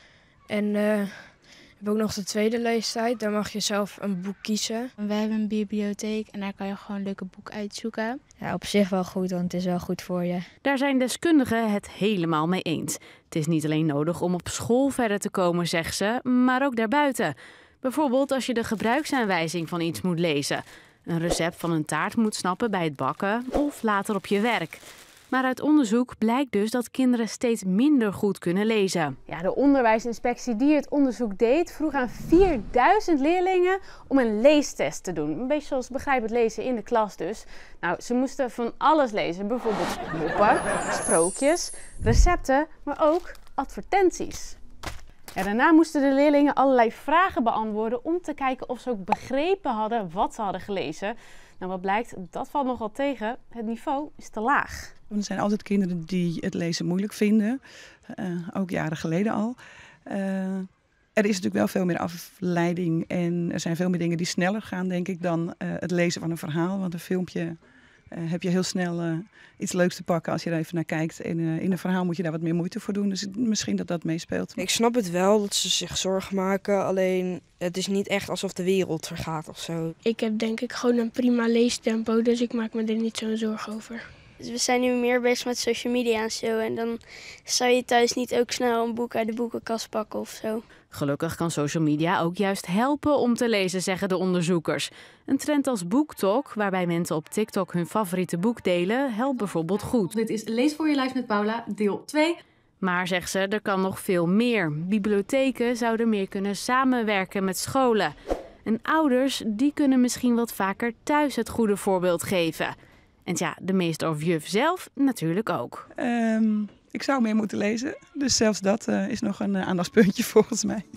En uh, je hebt ook nog de tweede leestijd, daar mag je zelf een boek kiezen. We hebben een bibliotheek en daar kan je gewoon een leuke boek uitzoeken. Ja, op zich wel goed, want het is wel goed voor je. Daar zijn deskundigen het helemaal mee eens. Het is niet alleen nodig om op school verder te komen, zegt ze, maar ook daarbuiten. Bijvoorbeeld als je de gebruiksaanwijzing van iets moet lezen, een recept van een taart moet snappen bij het bakken of later op je werk. Maar uit onderzoek blijkt dus dat kinderen steeds minder goed kunnen lezen. Ja, de onderwijsinspectie die het onderzoek deed, vroeg aan 4000 leerlingen om een leestest te doen. Een beetje zoals begrijpend lezen in de klas dus. Nou, ze moesten van alles lezen. Bijvoorbeeld moppen, sprookjes, recepten, maar ook advertenties. Daarna moesten de leerlingen allerlei vragen beantwoorden om te kijken of ze ook begrepen hadden wat ze hadden gelezen. Nou, wat blijkt, dat valt nogal tegen. Het niveau is te laag. Er zijn altijd kinderen die het lezen moeilijk vinden, uh, ook jaren geleden al. Uh, er is natuurlijk wel veel meer afleiding en er zijn veel meer dingen die sneller gaan, denk ik, dan uh, het lezen van een verhaal. Want een filmpje heb je heel snel iets leuks te pakken als je er even naar kijkt. En in een verhaal moet je daar wat meer moeite voor doen. Dus misschien dat dat meespeelt. Ik snap het wel dat ze zich zorgen maken. Alleen het is niet echt alsof de wereld vergaat of zo. Ik heb denk ik gewoon een prima leestempo. Dus ik maak me er niet zo'n zorgen over. Dus we zijn nu meer bezig met social media en zo. En dan zou je thuis niet ook snel een boek uit de boekenkast pakken of zo. Gelukkig kan social media ook juist helpen om te lezen, zeggen de onderzoekers. Een trend als BookTok, waarbij mensen op TikTok hun favoriete boek delen, helpt bijvoorbeeld goed. Dit is Lees voor je lijf met Paula, deel 2. Maar, zegt ze, er kan nog veel meer. Bibliotheken zouden meer kunnen samenwerken met scholen. En ouders, die kunnen misschien wat vaker thuis het goede voorbeeld geven. En ja, de meester of juf zelf natuurlijk ook. Um, ik zou meer moeten lezen. Dus zelfs dat uh, is nog een uh, aandachtspuntje volgens mij.